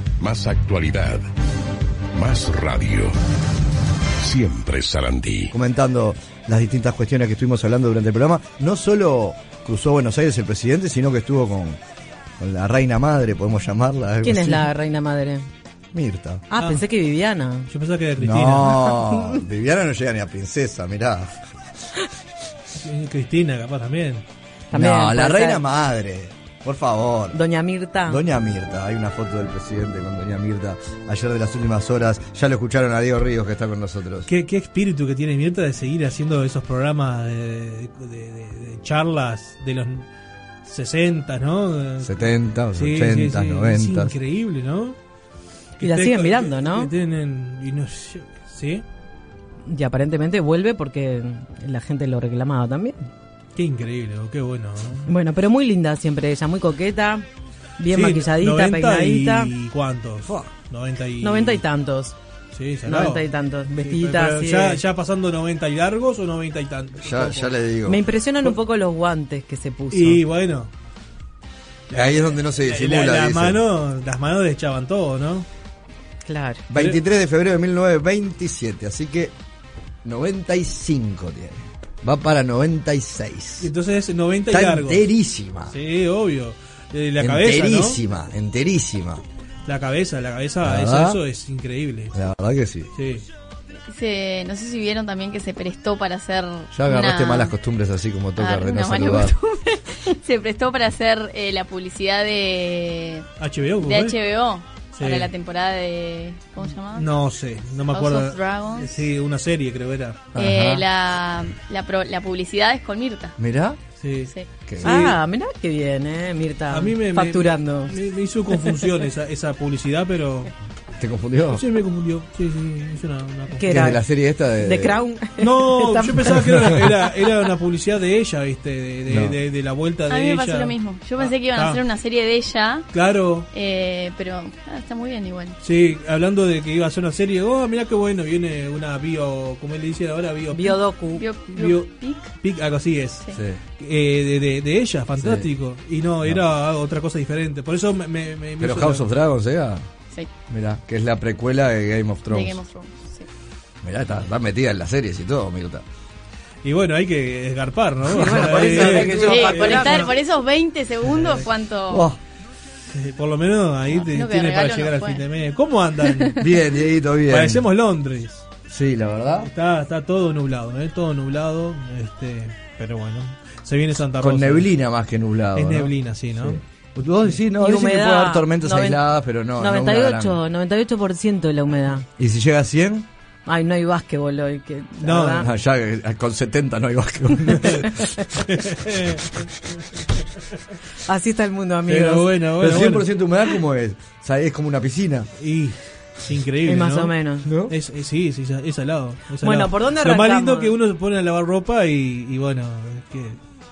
Más actualidad. Más radio. Siempre Sarandí. comentando las distintas cuestiones que estuvimos hablando durante el programa. No solo cruzó Buenos Aires el presidente, sino que estuvo con, con la reina madre, podemos llamarla. algo ¿Quién es así. la reina madre? Mirta. Ah, Ah. pensé que Viviana. Yo pensaba que era Cristina. No, Viviana no llega ni a princesa, mirá. Eh, Cristina, capaz también. También no, la puede reina ser. Ah. madre, por favor. Doña Mirta. Doña Mirta, hay una foto del presidente con Doña Mirta ayer de las últimas horas. Ya lo escucharon a Diego Ríos que está con nosotros. ¿Qué, qué espíritu que tiene Mirta de seguir haciendo esos programas de, de- de- de charlas de los 60, ¿no? 70, Sí, 80, sí, sí. 90. Es increíble, ¿no? Y la te- siguen mirando, que- ¿no? que tienen- y no sé, ¿Sí? Y aparentemente vuelve porque la gente lo reclamaba también. Qué increíble, qué bueno. ¿no? Bueno, pero muy linda siempre ella, muy coqueta, bien Sí, maquilladita, 90 peinadita. ¿Y cuántos? 90 y... Noventa y tantos. Sí, salado. Noventa y tantos. Sí, Vestidita pero así. ya, de- ¿Ya pasando 90 y largos o 90 y tantos? Ya, ya le digo. Me impresionan un poco los guantes que se puso. Y bueno, Ahí es donde no se disimula. la- las dice. manos las manos deschaban todo, ¿no? Claro. 23 de febrero de 1927, así que 95 tiene. Va para 96. Entonces 90 y Está largos. enterísima. Sí, obvio. Eh, la cabeza, ¿no? enterísima, enterísima. La cabeza, la cabeza, ¿Verdad? eso, eso es increíble. La verdad que sí. Sí. Se- no sé si vieron también que se prestó para hacer. Ya agarraste una- malas costumbres así como toca Ah, de no una mala saludar. costumbre. se prestó para hacer eh, la publicidad de, HBO, ¿cómo de es? HBO Sí. para la temporada de. ¿Cómo se llamaba? No sé, no me House acuerdo. of Dragons. Sí, una serie creo que era. Eh, Ajá. la, la, pro- la publicidad es con Mirta. Mirá, Sí. Sí. que Ah, mirá que bien, eh, Mirta. A mí me, me- facturando. Me, me hizo confusión esa, esa publicidad, pero te confundió. sí me confundió. Sí, sí, me hizo una, una confusión. ¿Qué Que era? de la serie esta de, The Crown. No, Está- yo pensaba que era, era, era una publicidad de ella, ¿viste? De, de, No. de- de la vuelta de A mí me ella. pasó lo mismo. Yo pensé Ah, que iban a está. hacer una serie de ella, Claro, eh, pero ah, está muy bien igual. sí, hablando de que iba a ser una serie. Oh, mirá qué bueno, viene una bio. ¿Cómo le dicen ahora? Bio. Biodoku. Vio, vio Vio- Pic. pic, algo así es. Sí. Sí. Eh, de, de, de ella, fantástico. Y no, era otra cosa diferente. Por eso me. me, me- me Pero hizo House la- of Dragons, ¿eh? Sí, Mirá, que es la precuela de Game of de Thrones. Game of Thrones. sí. Ah, Mirá, está, está metida en las series y todo, Mirta. Y bueno, hay que esgarpar, ¿no? O bueno, sea, por eso eh, es que Sí, yo- por, Facturando. estar, por esos 20 segundos, ¿cuánto? Oh, eh, por lo menos ahí No, te- no, que tiene para regalo llegar no al fue. fin de mes. ¿Cómo andan? bien, Dieguito, bien. Parecemos Londres. Sí, la verdad. Está, está todo nublado, ¿eh? Todo nublado. Este, pero bueno, se viene Santa Rosa. Con neblina más que nublado. Es ¿no? neblina, sí, ¿no? Vos decís, no, Y dicen que puede humedad, haber tormentas noven- aisladas, pero no. no una gran- 98, 98% de la humedad. ¿Y si llega a 100? Ay, no hay básquetbol hoy. Que, la No, verdad. Ah, ya eh, con 70 no hay básquetbol. Así está el mundo, amigos. Pero bueno, pero bueno. 100% bueno. humedad, ¿cómo es? O sea, es como una piscina. Y es increíble. Y más ¿no? o menos. ¿No? Es, es- sí, sí, es salado. es Bueno, salado. ¿por dónde Lo más arrancamos? lindo que uno se pone a lavar ropa y, y bueno, que